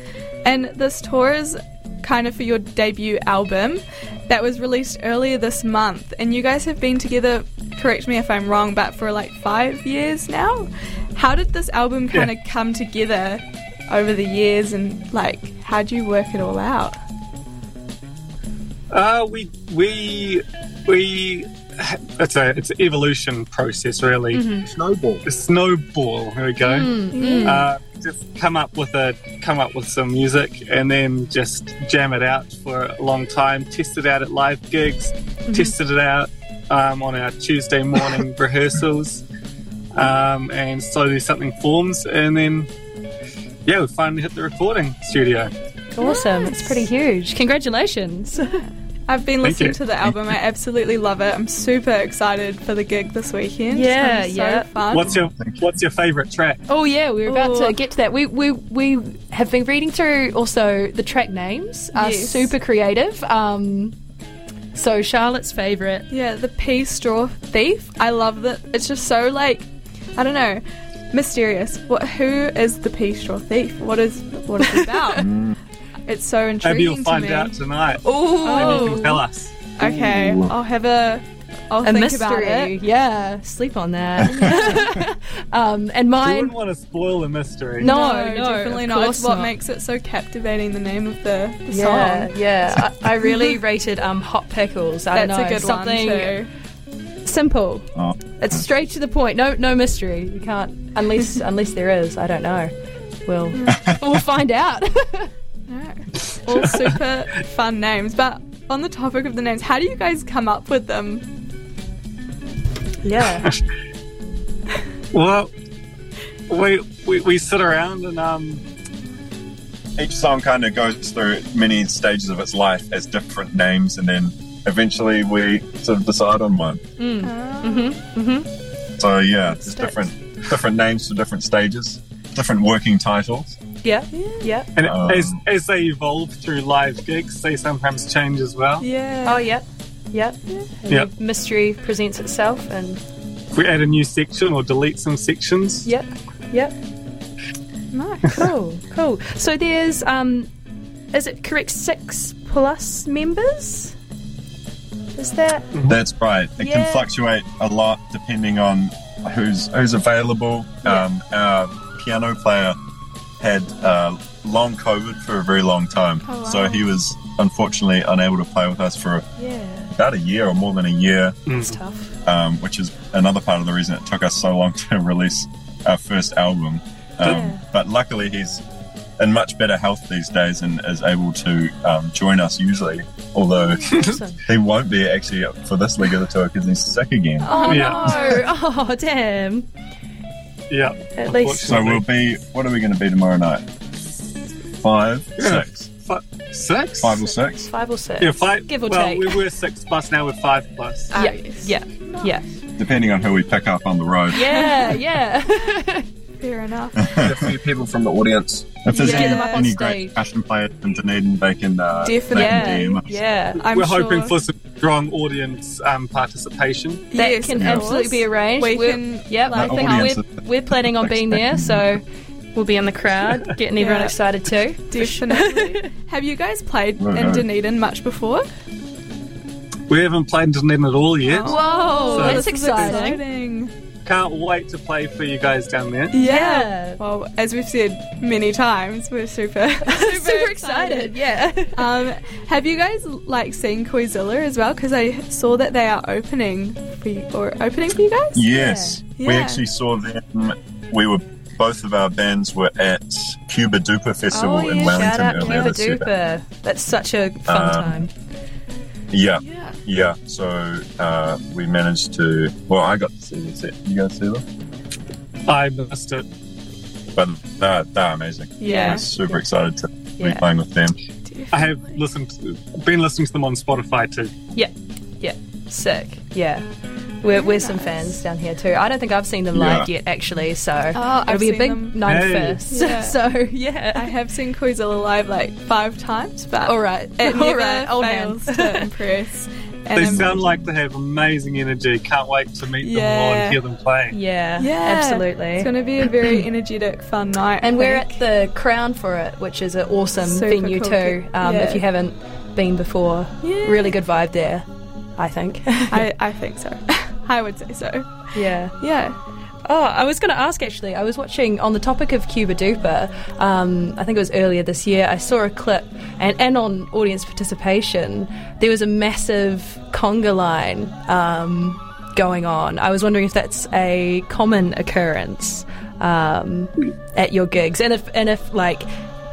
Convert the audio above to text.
And this tour is kind of for your debut album that was released earlier this month. And you guys have been together, correct me if I'm wrong, but for like five years now. How did this album kind of come together over the years and like how'd you work it all out? Uh, we we we. It's a it's an evolution process, really. Mm-hmm. Snowball. A snowball. There we go. Mm, Uh, just come up with a come up with some music and then just jam it out for a long time. Test it out at live gigs. Mm-hmm. Tested it out um, on our Tuesday morning rehearsals, um, and slowly something forms. And then yeah, we finally hit the recording studio. Awesome. It's pretty huge. Congratulations. I've been Thank listening you. to the album. I absolutely love it. I'm super excited for the gig this weekend. It's Yeah, gonna be so yeah. Fun. What's your what's your favorite track? Oh yeah, we were about Ooh. to get to that. We we we have been reading through also the track names are Yes. super creative. Um, so Charlotte's favorite. Yeah, the pea straw thief. I love that. It's just so like, I don't know, mysterious. What? Who is the pea straw thief? What is? What is it about? it's so intriguing. Maybe you'll find to me. out tonight. Maybe you Oh, can tell us. Okay, I'll have a. I'll a think about mystery. it. Yeah, sleep on that. um, and I mine. wouldn't want to spoil the mystery. No, no, definitely of not. course It's what not. makes it so captivating. The name of the, the Yeah, song. yeah. I, I really rated um, hot pickles. I That's don't know a good something one too. simple. Oh. It's straight to the point. No, no mystery. You can't unless unless there is. I don't know. We'll we'll find out. No. All super fun names. But on the topic of the names, how do you guys come up with them? yeah. Well, we, we we sit around and um each song kind of goes through many stages of its life as different names, and then eventually we sort of decide on one. Mm. Um, Mm-hmm. So yeah, there's Steps. different different names for different stages, different working titles. Yeah. Yeah. and Um. as as they evolve through live gigs, they sometimes change as well. Yeah. Oh, yeah. Yep. Yeah. Mystery presents itself, and We add a new section or delete some sections. yep, yep. nice. Cool, cool. So there's, um, is it correct? Six plus members. Is that? That's right. It Yeah. can fluctuate a lot depending on who's who's available. Yeah. Um, our piano player had uh, long COVID for a very long time, Oh, so wow. he was unfortunately unable to play with us for Yeah, about a year or more than a year, it's tough. um, which is another part of the reason it took us so long to release our first album. Um, Yeah. But luckily, he's in much better health these days and is able to um, join us usually. Although Awesome. he won't be actually for this leg of the tour because he's sick again. Oh Yeah. no! Oh damn! Yeah. At least So we'll be. What are we going to be tomorrow night? Five, Yeah. six, Fi- six? five or six. five or six. Yeah, five. Give or well, take. we were six plus, now we're five plus. Yeah, Nice. yeah, yeah, depending on who we pick up on the road. yeah, yeah. Fair enough. a few people from the audience. If there's Yeah. Get any, them up on any stage. great percussion players in Dunedin, they can uh, they can DM yeah, us. yeah. I'm we're sure hoping for some strong audience um, participation. That Yes, can of absolutely course. be arranged. We We're- can Yep, Our I think audience we're, is- we're planning on being there, so we'll be in the crowd, getting everyone Yeah. excited too. Definitely. Have you guys played Right, in right. Dunedin much before? We haven't played in Dunedin at all yet. Whoa, So- that's this is exciting. exciting. Can't wait to play for you guys down there. Mm. Yeah. Well, as we've said many times, we're super, super, Super excited, yeah. Um, have you guys like seen Koizilla as well? Because I saw that they are opening for you, or opening for you guys. Yes, we Yeah. actually saw them. We were both of our bands were at Cuba Duper Festival in Oh, Shout Wellington out earlier Cuba this year. Duper. That's such a fun Um, time. Yeah, Yeah. yeah. So uh, we managed to. Well, I got to see the set. You guys see them? I missed it. But they're, they're amazing. Yeah. We're super excited to Yeah. be playing with them. I have listened, to, been listening to them on Spotify too. Sick. Yeah. We're, we're some nice. fans down here too. I don't think I've seen them live yet, actually. So Oh, I've it'll be a seen big them. night Hey. first. Yeah. so yeah. I have seen Koizilla live like five times, but All right. it All never right. Old fails hands. to impress. And They I'm- sound like they have amazing energy. Can't wait to meet them all Yeah. and hear them play. yeah. yeah, It's Absolutely. going to be a very energetic, fun night. I and we're at think. the Crown for it, which is an awesome Super venue cool too. gig. Um, If Yeah. you haven't been before, Yeah. really good vibe there. I think. I, I think so. I would say so. yeah. Yeah. Oh, I was going to ask actually. I was watching on the topic of Cuba Duper. Um, I think it was earlier this year. I saw a clip, and, and on audience participation, there was a massive conga line um, going on. I was wondering if that's a common occurrence um, at your gigs, and if and if like